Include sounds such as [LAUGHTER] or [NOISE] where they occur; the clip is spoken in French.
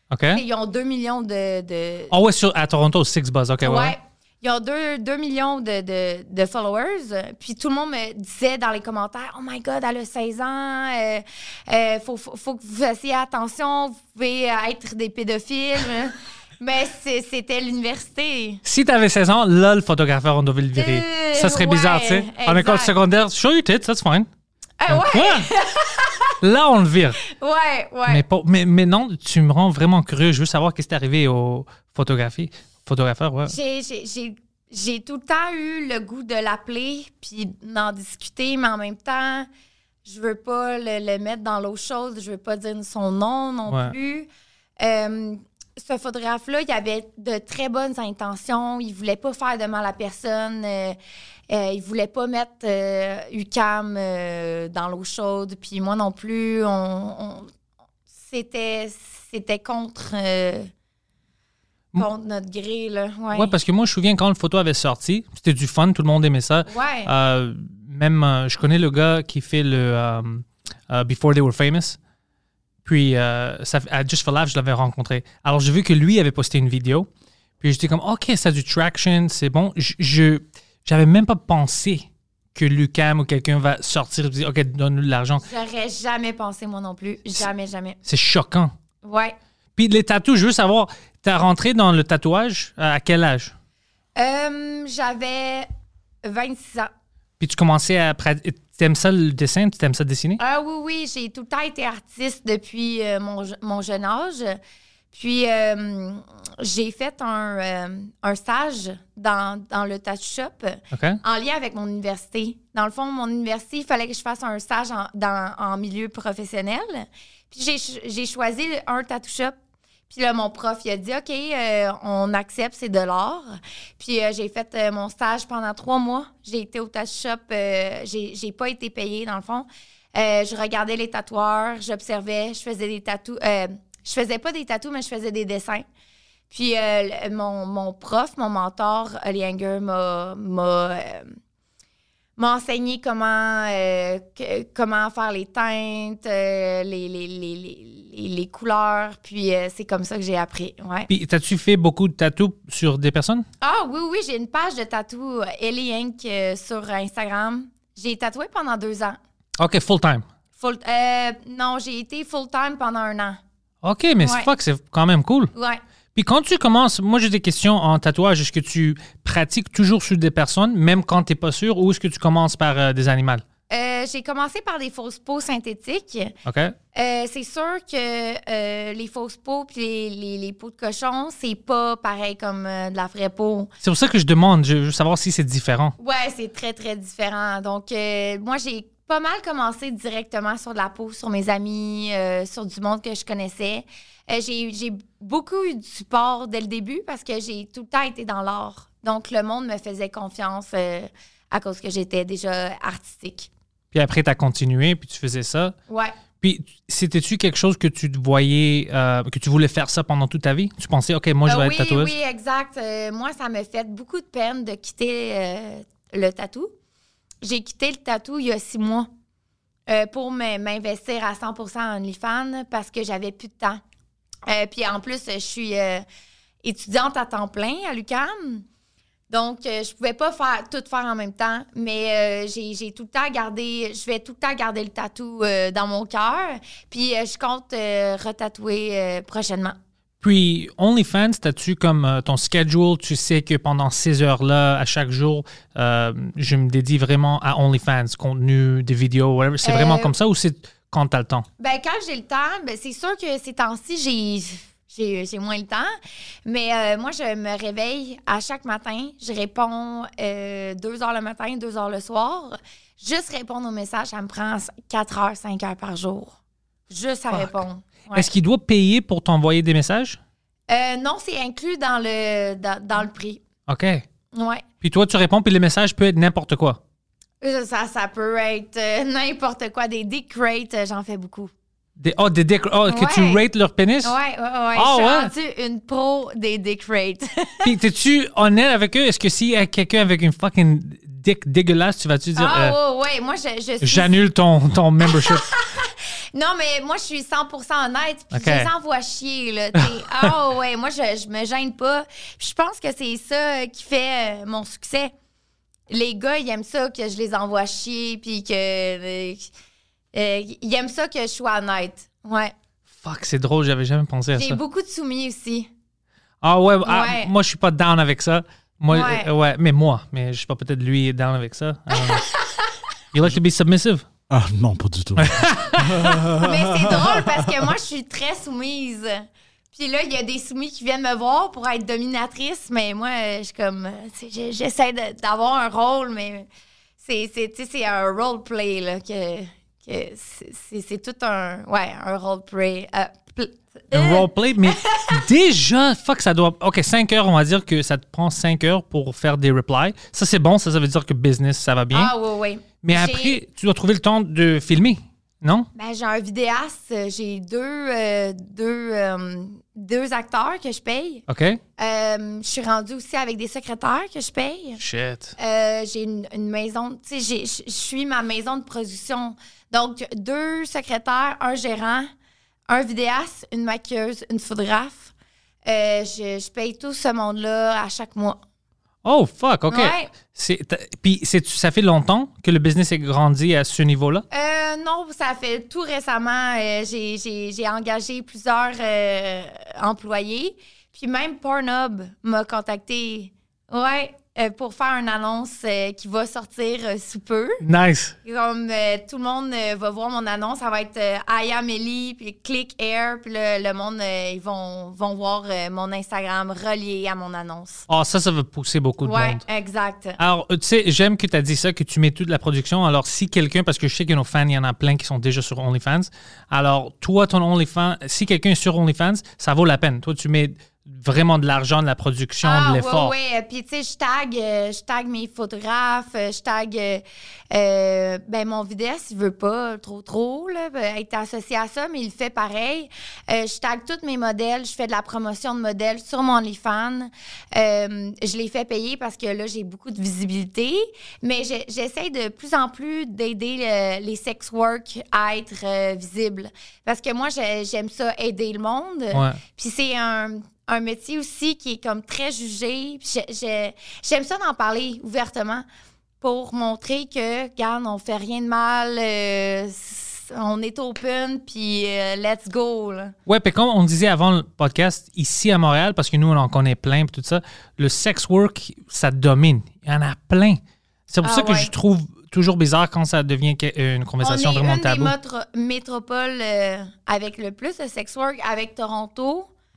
OK. Ils ont 2 millions de- de, Ah ouais, sur, à Toronto, Six Buzz. OK, ouais. Ouais. ouais. Ils ont 2 millions de, de- de followers. Puis tout le monde me disait dans les commentaires Oh my God, elle a 16 ans, euh, euh, faut, faut- faut que vous fassiez attention, vous pouvez euh, être [LAUGHS] des pédophiles. Mais c'est- c'était l'université. Si t'avais 16 ans, là, le photographeur, on devait le virer. Euh, ça serait ouais, bizarre, tu sais. En exact. école secondaire, show your tits, that's fine. Hein? Ah ouais, [LAUGHS] là, on le vire. ouais, ouais. Mais, pas- mais, mais non, tu me rends vraiment curieux. Je veux savoir qu'est-ce qui est arrivé au photographies. Photographeur, ouais. J'ai- j'ai- j'ai- J'ai tout le temps eu le goût de l'appeler puis d'en discuter, mais en même temps, je veux pas le, le mettre dans l'eau chaude, je veux pas dire son nom non Ouais. plus. Euh, ce photographe-là, il avait de très bonnes intentions, il voulait pas faire de mal à personne, euh, euh, il voulait pas mettre euh, UCAM euh, dans l'eau chaude, puis moi non plus, on, on- c'était c'était contre, euh, contre notre gré, là. Ouais. Ouais, parce que moi, je me souviens quand le photo avait sorti, c'était du fun, tout le monde aimait ça. Ouais. Euh, même, euh, je connais le gars qui fait le euh, euh, Before They Were Famous. Puis, euh, ça, à Just for Life, je l'avais rencontré. Alors, j'ai vu que lui avait posté une vidéo. Puis, j'étais comme, OK, ça a du traction, c'est bon. Je- Je j'avais même pas pensé que Lucam ou quelqu'un va sortir et dire, OK, donne-nous de l'argent. J'aurais jamais pensé, moi non plus. Jamais, jamais. C'est choquant. Ouais. Puis, les tatous, je veux savoir, t'as rentré dans le tatouage euh, à quel âge? Euh, J'avais 26 ans. Puis, tu commençais à... prat- T'aimes ça le dessin? Tu t'aimes ça dessiner? Ah oui, oui, j'ai tout le temps été artiste depuis euh, mon, je- mon jeune âge. Puis, euh, j'ai fait un, euh, un stage dans, dans le tattoo shop OK? en lien avec mon université. Dans le fond, mon université, il fallait que je fasse un stage en, dans- en milieu professionnel. Puis j'ai ch- j'ai choisi un tattoo shop. Puis là, mon prof, il a dit, OK, euh, on accepte, c'est de l'art. Puis euh, j'ai fait euh, mon stage pendant trois mois. J'ai été au tattoo shop. euh, j'ai j'ai pas été payée, dans le fond. Euh, je regardais les tatoueurs, j'observais, je faisais des tatous. euh, je faisais pas des tatous, mais je faisais des dessins. Puis euh, le- mon, mon prof, mon mentor, Olianger, m'a m'a, euh, m'a enseigné comment, euh, que- comment faire les teintes, euh, les, les, les, les- les- les couleurs. Puis euh, c'est comme ça que j'ai appris. Ouais. Puis, t'as-tu fait beaucoup de tatous sur des personnes? Ah oui, oui, j'ai une page de tatou euh, Ellie Inc. euh, sur Instagram. J'ai tatoué pendant deux ans. OK, full-time. Full- euh, non, j'ai été full-time pendant un an. OK, mais c'est Ouais. fuck, c'est quand même cool. Ouais. Puis quand tu commences, moi j'ai des questions en tatouage. Est-ce que tu pratiques toujours sur des personnes, même quand t'es pas sûr, ou est-ce que tu commences par euh, des animaux? Euh, j'ai commencé par des fausses peaux synthétiques. OK? Euh, c'est sûr que euh, les fausses peaux puis les, les- les peaux de cochon, c'est pas pareil comme euh, de la vraie peau. C'est pour ça que je demande, je veux savoir si c'est différent. Ouais, c'est très, très différent. Donc, euh, moi, j'ai pas mal commencé directement sur de la peau, sur mes amis, euh, sur du monde que je connaissais. Euh, j'ai j'ai beaucoup eu du support dès le début parce que j'ai tout le temps été dans l'art. Donc, le monde me faisait confiance euh, à cause que j'étais déjà artistique. Puis après, t'as continué, puis tu faisais ça. Ouais. Puis c'était-tu quelque chose que tu te voyais, euh, que tu voulais faire ça pendant toute ta vie? Tu pensais, OK, moi je Ah vais oui, être tatoueuse? Oui, exact. Euh, moi, ça me fait beaucoup de peine de quitter euh, le tatou. J'ai quitté le tatou il y a six mois euh, pour me- m'investir à 100 en OnlyFans parce que j'avais plus de temps. Euh, puis en plus, je suis euh, étudiante à temps plein à l'UQAM. Donc, euh, je pouvais pas faire tout faire en même temps, mais euh, j'ai j'ai tout le temps gardé, je vais tout le temps garder le tatou euh, dans mon cœur. Puis euh, je compte euh, retatouer euh, prochainement. Puis OnlyFans, t'as-tu comme euh, ton schedule? Tu sais que pendant ces heures-là, à chaque jour, euh, je me dédie vraiment à OnlyFans, contenu, des vidéos, whatever. C'est vraiment Euh, comme ça ou c'est quand t'as le temps? Ben, quand j'ai le temps, ben, c'est sûr que ces temps-ci, j'ai. J'ai, j'ai moins le temps, mais euh, moi, je me réveille à chaque matin. Je réponds euh, deux heures le matin, deux heures le soir. Juste répondre aux messages, ça me prend 4 heures, 5 heures par jour. Juste à répondre. Ouais. Est-ce qu'il doit payer pour t'envoyer des messages? Euh, non, c'est inclus dans le, dans, dans le prix. OK. Ouais. Puis toi, tu réponds, puis le message peut être n'importe quoi. Euh, Ça, ça peut être euh, n'importe quoi. Des dick rates, euh, j'en fais beaucoup. Des, oh, des déc- oh, que tu Ouais. rates leur pénis? Ouais, ouais, ouais. Ah, je suis ouais? rendue une pro des dick rates. [LAUGHS] Puis t'es-tu honnête avec eux? Est-ce que s'il y a quelqu'un avec une fucking dick dégueulasse, tu vas-tu dire euh, Ah, ouais, ouais, moi, je, je suis. j'annule ton, ton [LAUGHS] membership? Non, mais moi, je suis 100 honnête. Puis Ok. je les envoie chier, là. t'sais. [LAUGHS] Ah, ouais, moi, je, je me gêne pas. Puis je pense que c'est ça euh, qui fait euh, mon succès. Les gars, ils aiment ça que je les envoie chier, puis que. euh, euh, ils aiment ça que je sois honnête. Ouais. Fuck, c'est drôle, j'avais jamais pensé à J'ai ça. beaucoup de soumis aussi. Ah ouais, ah, Ouais. moi je suis pas down avec ça. Moi, Ouais. euh, ouais, mais moi, mais je sais pas, peut-être lui est down avec ça. I [LAUGHS] don't know. you like to be submissive? Ah non, pas du tout. Mais c'est drôle parce que moi, je suis très soumise. Puis là, il y a des soumis qui viennent me voir pour être dominatrice, mais moi, euh, je suis comme. euh, tu sais, j'ai- J'essaie de- d'avoir un rôle, mais c'est c'est- tu sais, c'est un role play, là, que. que c'est- c'est c'est tout un. Ouais, un role play. euh, pl- Un euh, roleplay, mais déjà, fuck, ça doit. Ok, 5 heures, on va dire que ça te prend 5 heures pour faire des replies. Ça c'est bon, ça, ça veut dire que business, ça va bien. Ah, oui, oui. mais après, tu dois trouver le temps de filmer, non? Ben, j'ai un vidéaste, euh, j'ai deux, euh, deux, euh, deux acteurs que je paye. Ok? Euh, je suis rendue aussi avec des secrétaires que je paye. Shit. Euh, j'ai une, une maison, tu sais, j'ai- je je suis ma maison de production. Donc, deux secrétaires, un gérant, un vidéaste, une maquilleuse, une photographe. Euh, je, je paye tout ce monde-là à chaque mois. Oh, fuck, ok. Ouais. C'est- t'as- Puis c'est- ça fait longtemps que le business est grandi à ce niveau-là? Euh, non, ça fait tout récemment. euh, j'ai- J'ai j'ai engagé plusieurs euh, employés. Puis même Pornhub m'a contacté. Ouais. euh, pour faire une annonce euh, qui va sortir euh, sous peu. Nice. Comme euh, tout le monde euh, va voir mon annonce, ça va être euh, I am Ellie, puis Click Air, puis le, le monde, euh, ils vont, vont voir euh, mon Instagram relié à mon annonce. Ah, ça, ça va pousser beaucoup de Ouais, monde. exact. Alors, euh, tu sais, j'aime que tu as dit ça, que tu mets tout de la production. Alors, si quelqu'un, parce que je sais que nos fans, il y en a plein qui sont déjà sur OnlyFans. Alors, toi, ton OnlyFans, si quelqu'un est sur OnlyFans, ça vaut la peine. Toi, tu mets vraiment de l'argent, de la production, Ah, de l'effort. Ouais, ouais. Puis, tu sais, je tag, euh, je tag mes photographes, euh, je tag euh, euh, ben, mon vidéaste, il veut pas trop, trop là, ben, être associé à ça, mais il le fait pareil. Euh, je tag tous mes modèles, je fais de la promotion de modèles sur mon OnlyFans. Euh, je les fais payer parce que là, j'ai beaucoup de visibilité, mais j'ai- j'essaie de plus en plus d'aider le- les sex work à être euh, visibles. Parce que moi, j'ai- j'aime ça, aider le monde. Ouais. Puis c'est un, un métier aussi qui est comme très jugé. Puis j'ai- j'ai- J'aime ça d'en parler ouvertement pour montrer que, regarde, on fait rien de mal, euh, s- on est open, puis euh, let's go. là. Ouais, puis comme on disait avant le podcast, ici à Montréal, parce que nous, on en connaît plein, pis tout ça, le sex work, ça domine. Il y en a plein. C'est pour Ah ça que ouais. je trouve toujours bizarre quand ça devient que- euh, une On est conversation vraiment une des tabou. motro- métropoles euh, avec le plus de sex work, avec Toronto.